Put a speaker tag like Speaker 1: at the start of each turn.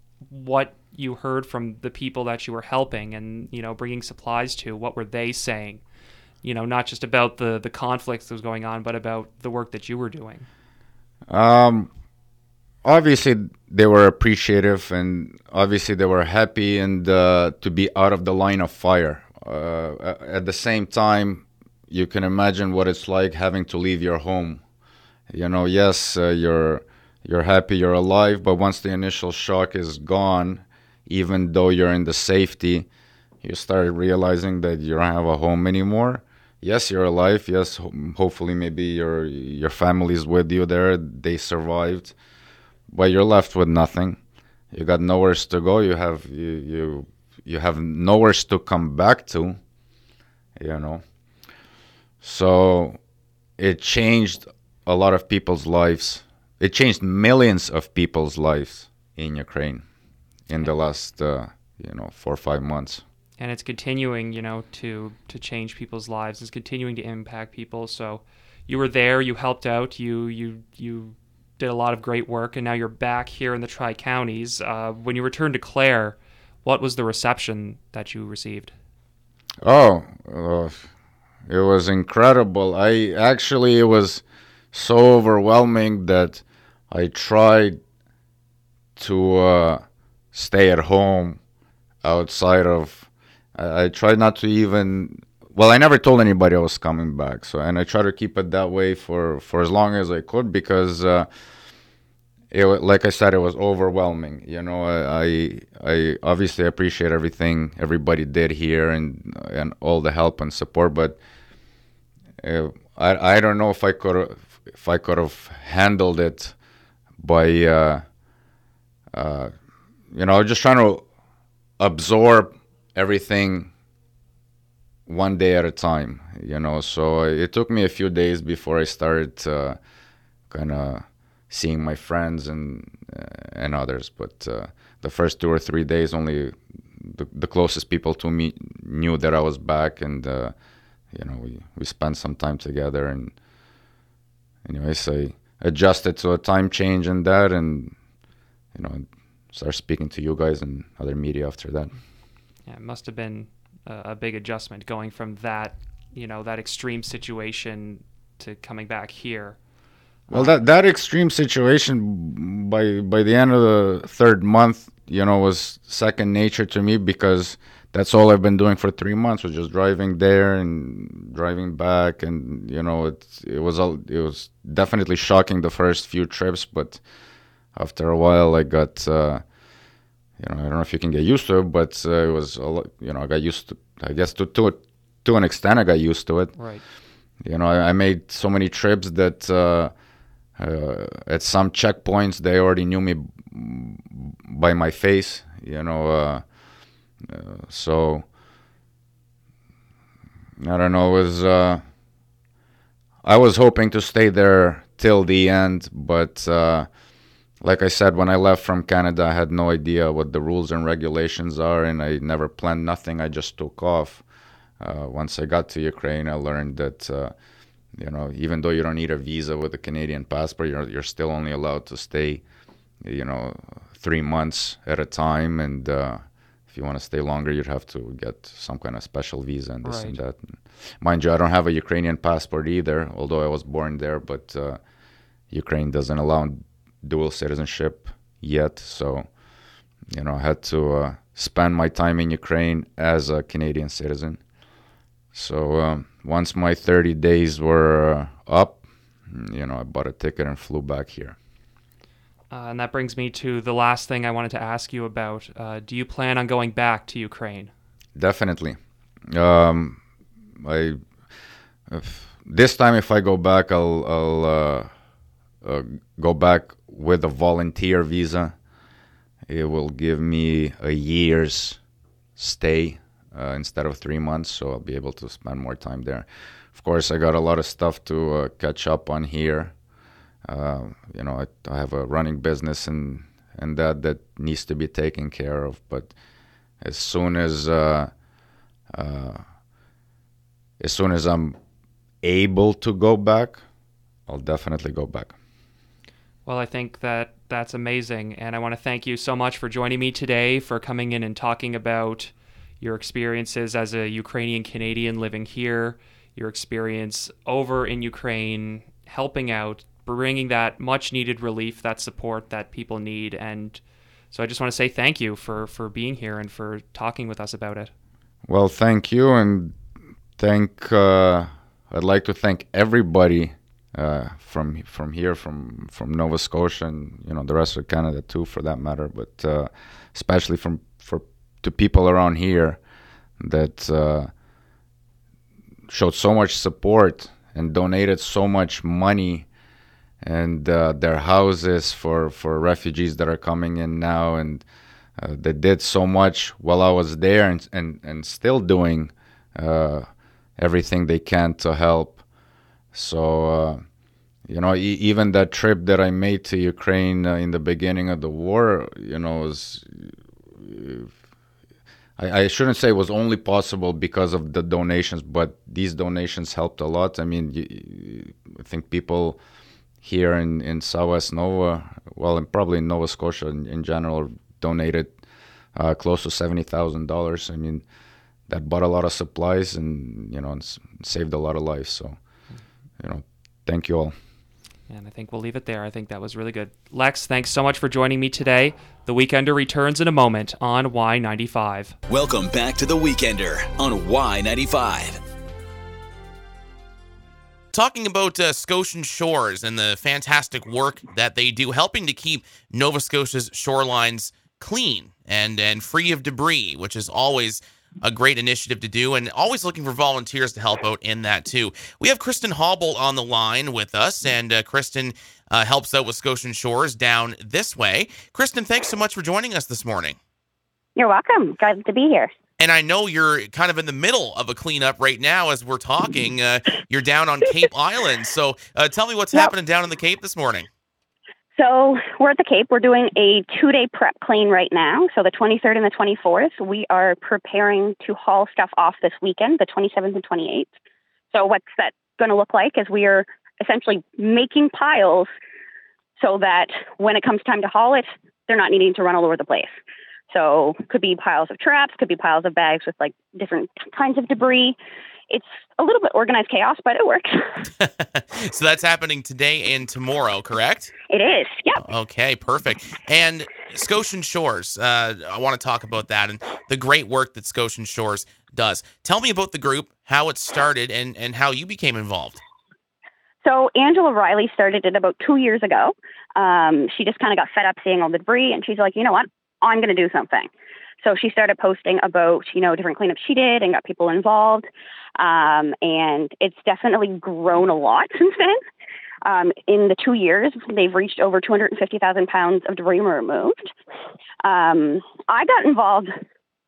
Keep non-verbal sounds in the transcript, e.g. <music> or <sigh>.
Speaker 1: what you heard from the people that you were helping and you know bringing supplies to what were they saying you know not just about the the conflicts that was going on but about the work that you were doing
Speaker 2: um, obviously they were appreciative, and obviously they were happy and uh, to be out of the line of fire. Uh, at the same time, you can imagine what it's like having to leave your home. You know, yes, uh, you're you're happy you're alive, but once the initial shock is gone, even though you're in the safety, you start realizing that you don't have a home anymore yes, you're alive. Yes, ho- hopefully maybe your your family's with you there. They survived, but you're left with nothing. You got nowhere to go. You have you you you have nowhere to come back to. You know. So it changed a lot of people's lives. It changed millions of people's lives in Ukraine in the last uh, you know four or five months
Speaker 1: and it's continuing, you know, to to change people's lives. It's continuing to impact people. So you were there, you helped out, you you you did a lot of great work, and now you're back here in the Tri Counties. Uh, when you returned to Clare, what was the reception that you received?
Speaker 2: Oh, uh, it was incredible. I actually it was so overwhelming that I tried to uh, stay at home outside of I, tried not to even. Well, I never told anybody I was coming back. So, and I tried to keep it that way for for as long as I could because. Uh, it like I said, it was overwhelming. You know, I I obviously appreciate everything everybody did here and and all the help and support, but uh, I I don't know if I could if I could have handled it by uh, uh, you know just trying to absorb everything one day at a time, you know. So it took me a few days before I started uh, kind of seeing my friends and uh, and others. But uh, the first two or three days, only the, the, closest people to me knew that I was back, and uh, you know we we spent some time together. And anyways, I adjusted to a time change and that, and you know start speaking to you guys and other media after that
Speaker 1: yeah, it must have been a, a big adjustment going from that, you know, that extreme situation to coming back here.
Speaker 2: Well, that that extreme situation by by the end of the third month, you know, was second nature to me because that's all I've been doing for three months was just driving there and driving back, and you know, it it was all it was definitely shocking the first few trips, but after a while, I got. Uh, you know, I don't know if you can get used to it, but uh, it was a lot, you know, I got used to, I guess to, to, to an extent, I got used to it.
Speaker 1: Right.
Speaker 2: You know, I, I made so many trips that, uh, uh, at some checkpoints they already knew me by my face you know uh, uh, so i don't know was uh, i was hoping to stay there till the end but uh, like i said when i left from canada i had no idea what the rules and regulations are and i never planned nothing i just took off uh, once i got to ukraine i learned that you know, even though you don't need a visa with a Canadian passport, you're you're still only allowed to stay, you know, three months at a time. And uh, if you want to stay longer, you'd have to get some kind of special visa and this
Speaker 1: Right.
Speaker 2: and that. Mind you, I don't have a Ukrainian passport either, although I was born there. But uh, Ukraine doesn't allow dual citizenship yet, so you know, I had to uh, spend my time in Ukraine as a Canadian citizen. So um, once my 30 days were uh, up, you know, I bought a ticket and flew back here.
Speaker 1: Uh, and that brings me to the last thing I wanted to ask you about. Uh, do you plan on going back to Ukraine?
Speaker 2: Definitely. Um, I if, this time if I go back, I'll I'll uh, uh, go back with a volunteer visa. It will give me a year's stay uh, instead of three months, so I'll be able to spend more time there. Of course, I got a lot of stuff to uh, catch up on here. Uh, you know, I, I have a running business and and that that needs to be taken care of. But as soon as uh, uh, as soon as I'm able to go back, I'll definitely go back.
Speaker 1: Well, I think that that's amazing. And I want to thank you so much for joining me today, for coming in and talking about your experiences as a Ukrainian Canadian living here, your experience over in Ukraine, helping out, bringing that much needed relief, that support that people need. And so I just want to say thank you for, for being here and for talking with us about it.
Speaker 2: Well, thank you, and thank. Uh, I'd like to thank everybody uh, from from here, from from Nova Scotia, and you know the rest of Canada too, for that matter. But uh, especially from for to people around here that uh, showed so much support and donated so much money and uh, their houses for for refugees that are coming in now and uh, they did so much while I was there and and, and still doing uh, everything they can to help. So uh, you know, e- even that trip that I made to Ukraine uh, in the beginning of the war, you know, was I, I shouldn't say it was only possible because of the donations, but these donations helped a lot. I mean, I think people here in in Southwest Nova, well, and probably in Nova Scotia in, in general, donated uh, close to seventy thousand dollars. I mean, that bought a lot of supplies and you know and saved a lot of lives. So, you know, thank you all.
Speaker 1: And I think we'll leave it there. I think that was really good. Lex, thanks so much for joining me today. The Weekender returns in a moment on Y95.
Speaker 3: Welcome back to The Weekender on Y95.
Speaker 4: Talking about uh, Scotian shores and the fantastic work that they do, helping to keep Nova Scotia's shorelines clean and and free of debris, which is always a great initiative to do, and always looking for volunteers to help out in that too. We have Kristen Hawboldt on the line with us, and uh, Kristen uh, helps out with Scotian Shores down this way. Kristen, thanks so much for joining us this morning.
Speaker 5: You're welcome. Glad to be here.
Speaker 4: And I know you're kind of in the middle of a cleanup right now as we're talking. Uh, you're down on Cape Island. So uh, tell me what's
Speaker 5: Yep.
Speaker 4: happening down in the Cape this morning.
Speaker 5: So we're at the Cape. We're doing a two-day prep clean right now. So the 23rd and the 24th, we are preparing to haul stuff off this weekend, the 27th and 28th. So what's that going to look like? Is we are essentially making piles so that when it comes time to haul it, they're not needing to run all over the place. So could be piles of traps, could be piles of bags with like different kinds of debris, it's a little bit organized chaos, but it works. <laughs> <laughs>
Speaker 4: so that's happening today and tomorrow, correct?
Speaker 5: It is. Yep.
Speaker 4: Okay, perfect. And Scotian Shores, uh, I want to talk about that and the great work that Scotian Shores does. Tell me about the group, how it started, and, and how you became involved.
Speaker 5: So Angela Riley started it about two years ago. Um, she just kind of got fed up seeing all the debris, and she's like, you know what? I'm going to do something. So she started posting about, you know, different cleanups she did and got people involved. Um, and it's definitely grown a lot <laughs> since then. Um, in the two years, they've reached over 250,000 pounds of debris removed. Um, I got involved